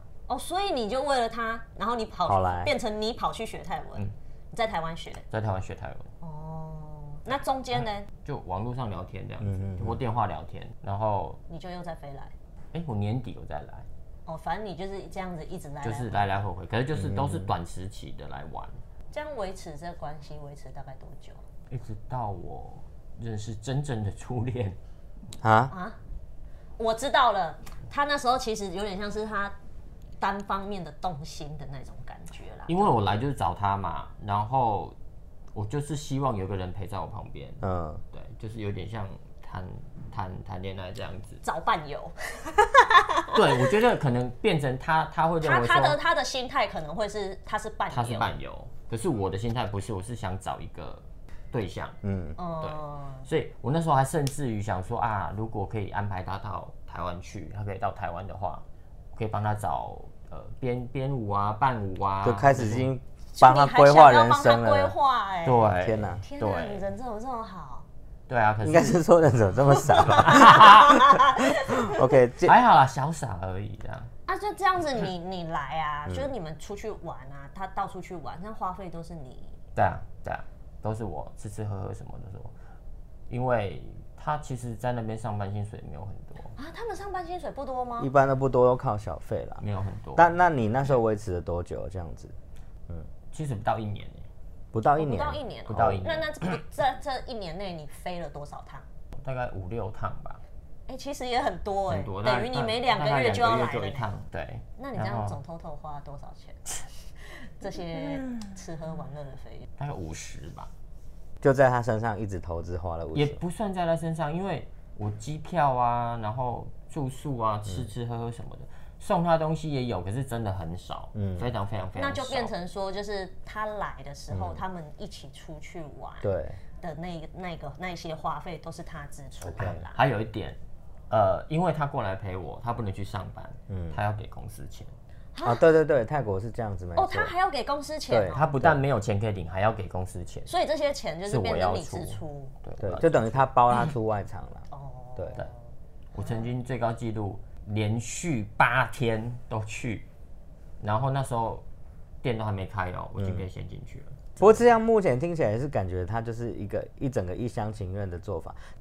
哦，所以你就为了他，然后你跑跑来嗯变成你跑去学泰文，你在台湾学。在台湾学泰文，哦，那中间嗯呢，就网络上聊天这样子，或电话聊天。然后，你就又再飞来。哎、我年底我再来，哦，反正你就是这样子一直来来，就是来来回回，可是就是都是短时期的来玩，这样维持这关系维持大概多久一直到我认识真正的初恋。啊，啊？我知道了，他那时候其实有点像是他单方面的动心的那种感觉啦。因为我来就是找他嘛，然后我就是希望有个人陪在我旁边，嗯，对，就是有点像谈谈谈恋爱这样 子。找伴游，对，我觉得可能变成他，他会认他为他的说他的心态可能会是他是伴他是游，伴游，可是我的心态不是，我是想找一个对象，嗯，所以我那时候还甚至于想说啊，如果可以安排他到台湾去，他可以到台湾的话，可以帮他找呃编编舞啊、伴舞啊，就开始已经所以帮你他还规划想要人帮他生规了。划哎，对，天哪，天哪，对你人怎么这么好？对啊，可应该是是说人怎么这么傻吧？OK，这还好啦，小傻而已这样。啊，就这样子你，你来啊，就是你们出去玩啊，他到处去玩，那花费都是你。对啊，对啊，都是我吃吃喝喝什么的说，因为他其实在那边上班薪水没有很多，啊，他们上班薪水不多吗一？般都不多，都靠小费啦。没有很多，但那你那时候维持了多久？这样子，其实不到一年欸耶不到一不年，到一年、哦，不到一年那那这不这这一年内你飞了多少趟？大概五六趟吧，哎、其实也很多哎、很多，等于你每两个月就就要来就了一呢。趟，对。那你这样总偷偷花了多少钱？ 这些吃喝玩乐的费用，大概五十吧，就在他身上一直投资花了五也十。不算在他身上，因为我机票啊，然后住宿啊，吃吃喝喝什么的，送他东西也有，可是真的很少，嗯，非常非常非常少。那就变成说，就是他来的时嗯候，他们一起出去玩对，的那那个那些花费都是他支出的啦。还有一点，呃，因为他过来陪我，他不能去上班，嗯，他要给公司钱，啊，对对对，泰国是这样子，没哦，错。他还要给公司钱对哦，他不但没有钱可以领，还要给公司钱，所以这些钱就是是我变成要你出支出。对对，就等于他包他出外场了。啊哦，对，我曾经最高纪录连续八天都去，然后那时候店都还没开哦，我已经被陷进去了。不过这样目前听起来是感觉他就是一个一整个一厢情愿的做法。